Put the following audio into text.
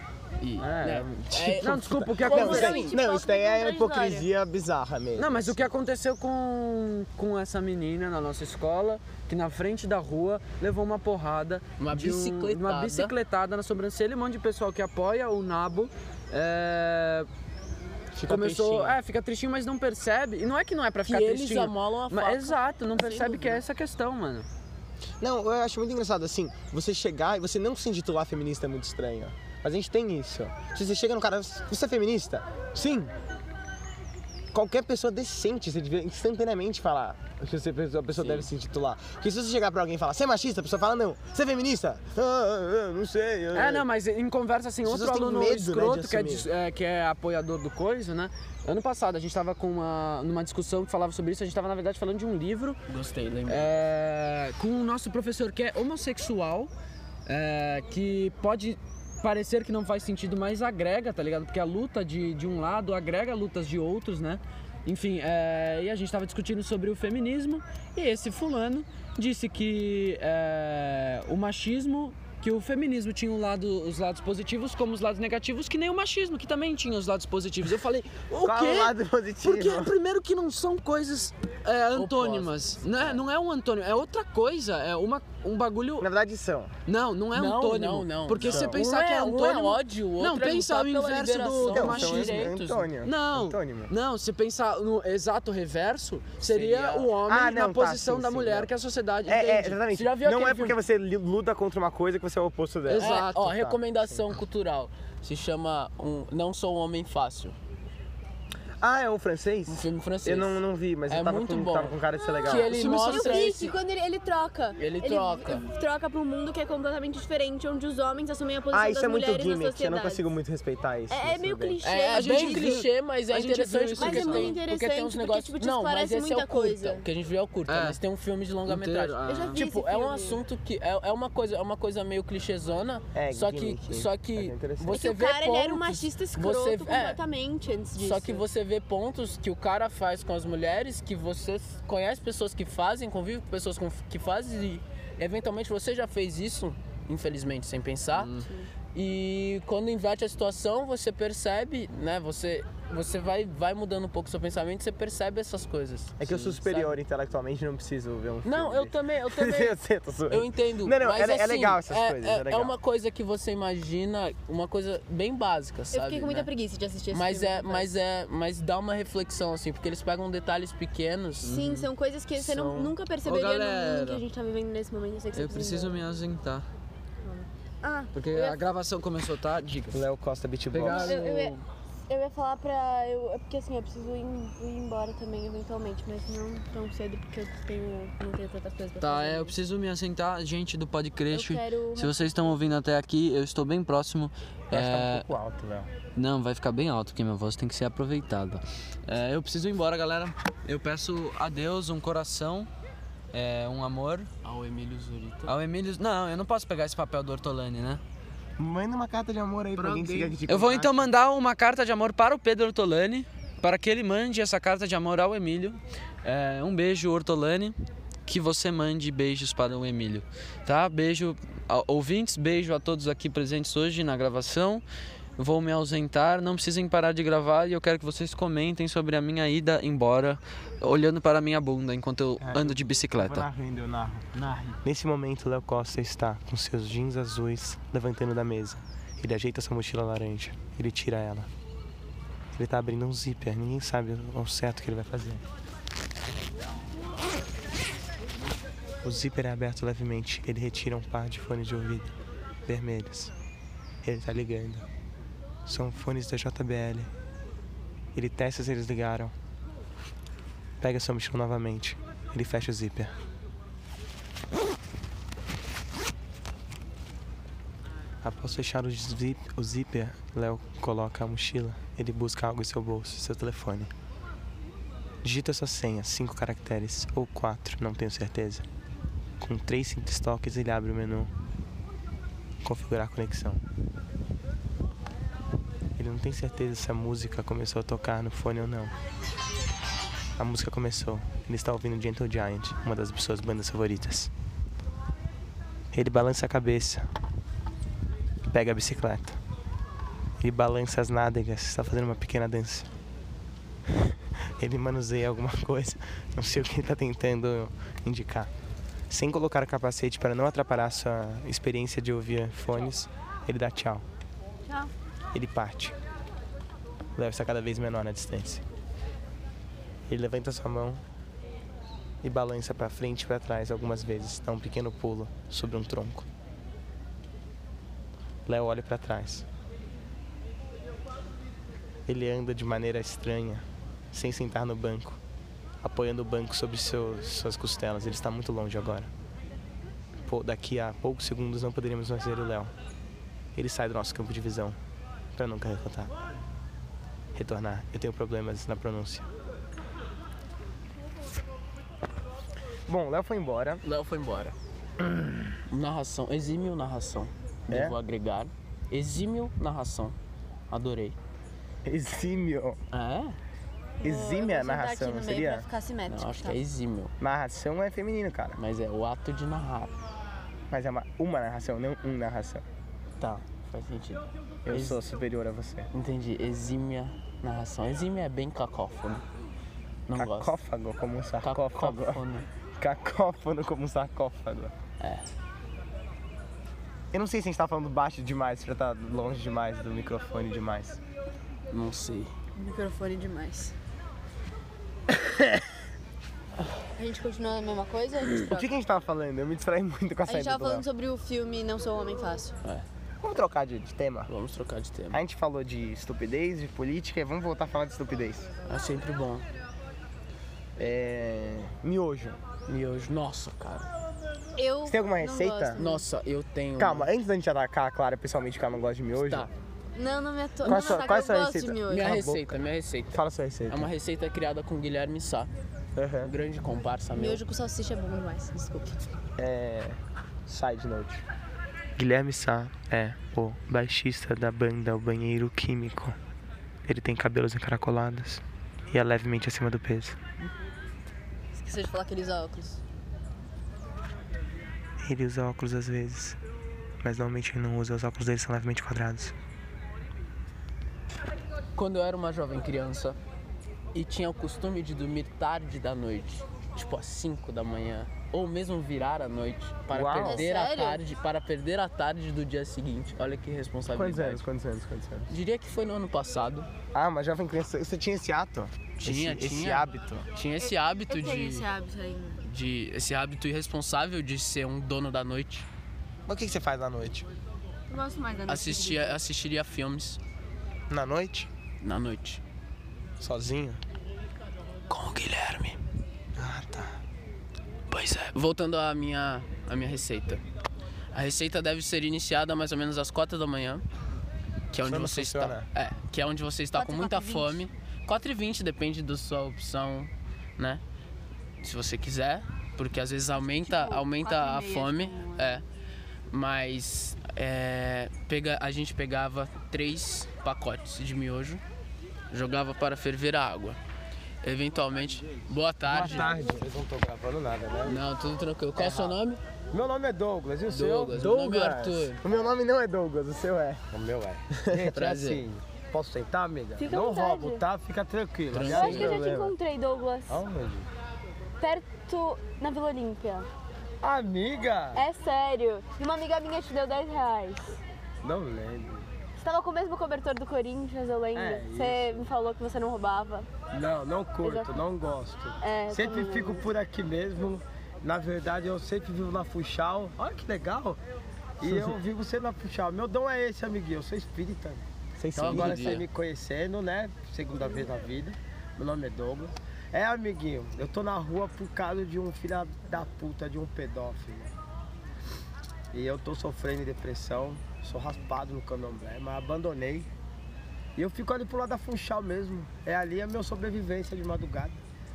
E, É, né, é- Não, desculpa, o que Não, isso aconteceu. daí, Tipo, não, isso daí é contraditório. hipocrisia bizarra mesmo. Não, mas o que aconteceu com, com essa menina na nossa escola, que na frente da rua levou uma porrada. Uma de um- de uma bicicletada. bicicletada na sobrancelha e um monte de pessoal que apoia o Nabo. é, Fica começou. tristinho. É, fica tristinho, mas não percebe. E não é que não é pra que ficar eles tristinho. amolam a mas- faca. exato, não Sem percebe que é dúvida. essa questão, mano. Não, eu acho muito engraçado, assim, você chegar e você não se intitular feminista é muito estranho. Mas a gente tem isso. Se você chega no cara, você é feminista? Sim. Qualquer pessoa decente, você devia instantaneamente falar o que você, a pessoa deve se intitular. Porque se você chegar pra alguém e falar, você é machista, a pessoa fala, não. Você é feminista? Ah, ah, ah, não sei. ah." É, não, mas em conversa assim, As outro pessoas têm aluno medo, né, de escroto que, é, assumir. dis- é, que é apoiador do coisa, né? Ano passado a gente tava com uma, numa discussão que falava sobre isso, a gente tava na verdade falando de um livro Gostei, lembrei. é, com o nosso professor que é homossexual, é, que pode parecer que não faz sentido, mas agrega, tá ligado? Porque a luta de, de um lado agrega lutas de outros, né? Enfim, é, e a gente tava discutindo sobre o feminismo e esse fulano disse que é, o machismo que o feminismo tinha um lado, os lados positivos como os lados negativos, que nem o machismo, que também tinha os lados positivos. Eu falei, o Qual é quê? o lado positivo? Porque, primeiro, que não são coisas é, antônimas. Não é, não é um antônimo, é outra coisa. É uma, um bagulho. Na verdade são. Não, não é Não, um antônimo. não, não, Porque não. se pensar Um é- que é um é antônimo. ódio, o outro não, é pensa lutar o pela inverso do, liberação. do Então, são machismo. é direitos, Antônio. não, Antônimo. não, se pensar no exato reverso, seria, Seria- o homem Ah, na não, tá, posição sim, da sim, mulher não. que a sociedade É, é, entende. exatamente. Você já viu não aquele é porque você li- luta contra uma coisa que você é o oposto dela. É, Exato, ó, tá. recomendação cultural. Se chama um Não Sou um Homem Fácil. Ah, é um francês? Um filme francês. Eu não, não vi, mas É eu tava muito com, bom. Ah, tava com cara de ser legal. Que ele Esse filme E o é mostra Fisk, esse- quando ele, ele troca. Ele troca. v- Troca pra um mundo que é completamente diferente, onde os homens assumem a posição Ah, isso das é muito mulheres na gimmick, sociedade. eu não consigo muito respeitar isso. É, é mas meio tudo bem. clichê. É, mas é bem gente viu- clichê, mas é a gente viu interessante isso porque, Mas é muito tem, porque tem uns interessante, negócios. porque, tipo, não, mas esclarece esse é muita o curta. coisa. O que a gente viu é o curta, É. mas tem um filme de longa-metragem. Inteiro, ah. Eu já vi Tipo, esse é um filme. assunto que é, é uma coisa, é uma coisa meio clichêzona, É, só que gimmick. só Mas que é interessante. É que você o vê cara ele era um pontos- machista escroto você- é, completamente antes disso. Só que você vê pontos que o cara faz com as mulheres, que você conhece pessoas que fazem, convive com pessoas com- que fazem, e eventualmente você já fez isso, infelizmente, Uhum. sem pensar. E quando inverte a situação, você percebe, né? Você você vai, vai mudando um pouco o seu pensamento, você percebe essas coisas. É que eu sou Sim, superior intelectualmente, não preciso ver um sabe? Não, eu filme também, eu desse. também. eu sei, tô zoando. Eu entendo. Não, não, mas é- é assim, legal essas coisas, é legal. uma coisa que você imagina, uma coisa bem básica, sabe? Eu fiquei com muita né? preguiça de assistir esse Mas filme, é, confesso. mas é, mas dá uma reflexão assim, porque eles pegam detalhes pequenos. Sim, são coisas que você não- São- nunca perceberia no galera. mundo que a gente tá vivendo nesse momento. Eu sei que você Eu preciso me ausentar. Ah, Porque eu ia- a gravação começou, tá? Diga. Léo Costa Beatbox. É. Pegaram. Eu- eu ia- Eu ia falar pra. Eu, é porque assim, eu preciso ir, ir embora também eventualmente, mas não tão cedo porque eu tenho, não tenho tantas coisas pra Tá, fazer. é, eu preciso me assentar, gente do Eu podcast. quero. Se vocês estão ouvindo até aqui, eu estou bem próximo. Eu acho que tá É, um pouco alto, Léo. Não, vai ficar bem alto, porque minha voz tem que ser aproveitada. É, eu preciso ir embora, galera. Eu peço a Deus um coração, é, um amor. Ao Emílio Zurita. Ao Emílio. Não, eu não posso pegar esse papel do Ortolani, né? Manda uma carta de amor aí pra, Pra alguém que você quer alguém. que te Eu vou contasse. então mandar uma carta de amor para o Pedro Ortolani, para que ele mande essa carta de amor ao Emílio. É, um beijo, Ortolani, que você mande beijos para o Emílio, tá? Beijo, a- ouvintes, beijo a todos aqui presentes hoje na gravação. Vou me ausentar, não precisem parar de gravar e eu quero que vocês comentem sobre a minha ida embora, olhando para a minha bunda enquanto eu ando de Vou bicicleta. narrando, eu narro. Nesse momento, Léo Costa está com seus jeans azuis levantando da mesa. Ele ajeita sua mochila laranja. Ele tira ela. Ele tá abrindo um zíper. Ninguém sabe ao certo o que ele vai fazer. O zíper é aberto levemente. Ele retira um par de fones de ouvido vermelhos. Ele tá ligando. São fones da JBL. Ele testa se eles ligaram. Pega sua mochila novamente. Ele fecha o zíper. Após fechar o, zip, o zíper, Léo coloca a mochila. Ele busca algo em seu bolso, seu telefone. Digita sua senha, cinco caracteres, ou quatro, não tenho certeza. Com três simples toques, ele abre o menu. Configurar conexão. Ele não tem certeza se a música começou a tocar no fone ou não. A música começou. Ele está ouvindo Gentle Giant, uma das suas bandas favoritas. Ele balança a cabeça, pega a bicicleta. Ele balança as nádegas, está fazendo uma pequena dança. Ele manuseia alguma coisa, não sei o que ele está tentando indicar. Sem colocar o capacete para não atrapalhar sua experiência de ouvir fones, ele dá tchau. Tchau. Ele parte. Léo está cada vez menor na distância. Ele levanta sua mão e balança para frente e para trás algumas vezes, dá um pequeno pulo sobre um tronco. Léo olha para trás. Ele anda de maneira estranha, sem sentar no banco, apoiando o banco sobre seu- suas costelas. Ele está muito longe agora. Pô, daqui a poucos segundos não poderíamos mais ver o Léo. Ele sai do nosso campo de visão, para nunca retornar. Retornar. Eu tenho problemas na pronúncia. Bom, Léo foi embora. Léo foi embora. narração, exímio narração. É? Devo agregar. Exímio narração. Adorei. Exímio. É? Exime a Eu vou sentar narração, aqui no não meio seria? Pra ficar simétrico, Não, acho que tá? é exímio. Narração é feminino, cara. Mas é o ato de narrar. Mas é uma, uma narração, não um narração. Tá, faz sentido. Eu Ex- sou superior a você. Entendi. Exímia narração. Exímia é bem cacófono. Não gosto. Cacófago como um sarcófago. Cacófono como um sarcófago. É. Eu não sei se a gente tá falando baixo demais, pra estar longe demais do microfone demais. Não sei. Microfone demais. a gente continua na mesma coisa? ou A gente, O que, troca? que a gente tava falando? Eu me distraí muito com a a gente saída tava do Léo. falando sobre o filme Não Sou Um Homem Fácil. Vamos trocar de, de tema? Vamos trocar de tema. A gente falou de estupidez, de política, e vamos voltar a falar de estupidez. É sempre bom. É... Miojo. Miojo. Nossa, cara. Eu. Você tem alguma não receita? gosto. Nossa, eu tenho. Calma, antes da gente atacar a Clara pessoalmente, que ela não gosta de miojo, Tá. Não, não me ato... Qual não, a sua- saca, qual a eu sua gosto de receita? miojo. Minha Cala a receita, minha receita. fala sua receita. É uma receita criada com Guilherme Sá, Aham. um grande comparsa meu. Miojo com salsicha é bom demais, desculpa. é, side note. Guilherme Sá é o baixista da banda O Banheiro Químico. Ele tem cabelos encaracolados e é levemente acima do peso. Esqueci de falar aqueles óculos. Ele usa óculos às vezes, mas normalmente ele não usa, os óculos dele são levemente quadrados. quando eu era uma jovem criança e tinha o costume de dormir tarde da noite, tipo às 5 da manhã, ou mesmo virar a noite para Uau. perder É a sério? tarde, para perder a tarde do dia seguinte. Olha que Quantos anos, responsabilidade. quantos anos, quantos anos? Diria que foi no ano passado. Ah, mas jovem criança, você tinha esse ato? Tinha, esse, Esse tinha. hábito. tinha esse hábito Eu de tenho esse hábito ainda. de esse hábito irresponsável de ser um dono da noite. Mas o que que você faz na noite? Eu gosto mais da noite. Assistia, assistiria filmes Na noite? na noite Sozinho? com o Guilherme. Ah, tá. Pois é. Voltando à minha, à minha receita. A receita deve ser iniciada mais ou menos às 4 da manhã, que é onde Sono você funciona? está, é, que é onde você está Quatro, com muita quatro e fome. 4 e 20 depende da sua opção, né? Se você quiser, porque às vezes aumenta, Tipo, aumenta quatro e a meia, fome, tipo, né? é. Mas é, pega, a gente pegava três pacotes de miojo, jogava para ferver a água. Eventualmente, boa tarde. Tarde. Vocês não estão gravando nada, né? Não, tudo tranquilo. Qual é o seu nome? Meu nome é Douglas, e o Douglas. seu? Meu nome é Arthur. O meu nome não é Douglas, o seu é. O meu é. Gente, é Prazer. assim. Posso sentar, amiga? Fica à não vontade. roubo, tá? Fica tranquila. Tranquilo. Eu não acho que eu já te problema. encontrei, Douglas. Aonde? Perto na Vila Olímpia. Amiga! É sério. E uma amiga minha te deu 10 reais. Não lembro. Você tava com o mesmo cobertor do Corinthians, eu lembro. É, você me falou que você não roubava. Não, não curto, Exato. não gosto. É, eu sempre também fico lembro. por aqui mesmo. Na verdade, eu sempre vivo na Funchal. Olha que legal. E eu vivo sempre na Funchal. Meu dom é esse, amiguinho. Eu sou espírita. Sem Então Sim, agora bom dia. você me conhecendo, né? Segunda vez na vida. Meu nome é Douglas. É, amiguinho, eu tô na rua por causa de um filho da puta, de um pedófilo. E eu tô sofrendo depressão, sou raspado no candomblé, mas abandonei. E eu fico ali pro lado da Funchal mesmo. É ali a minha sobrevivência de madrugada.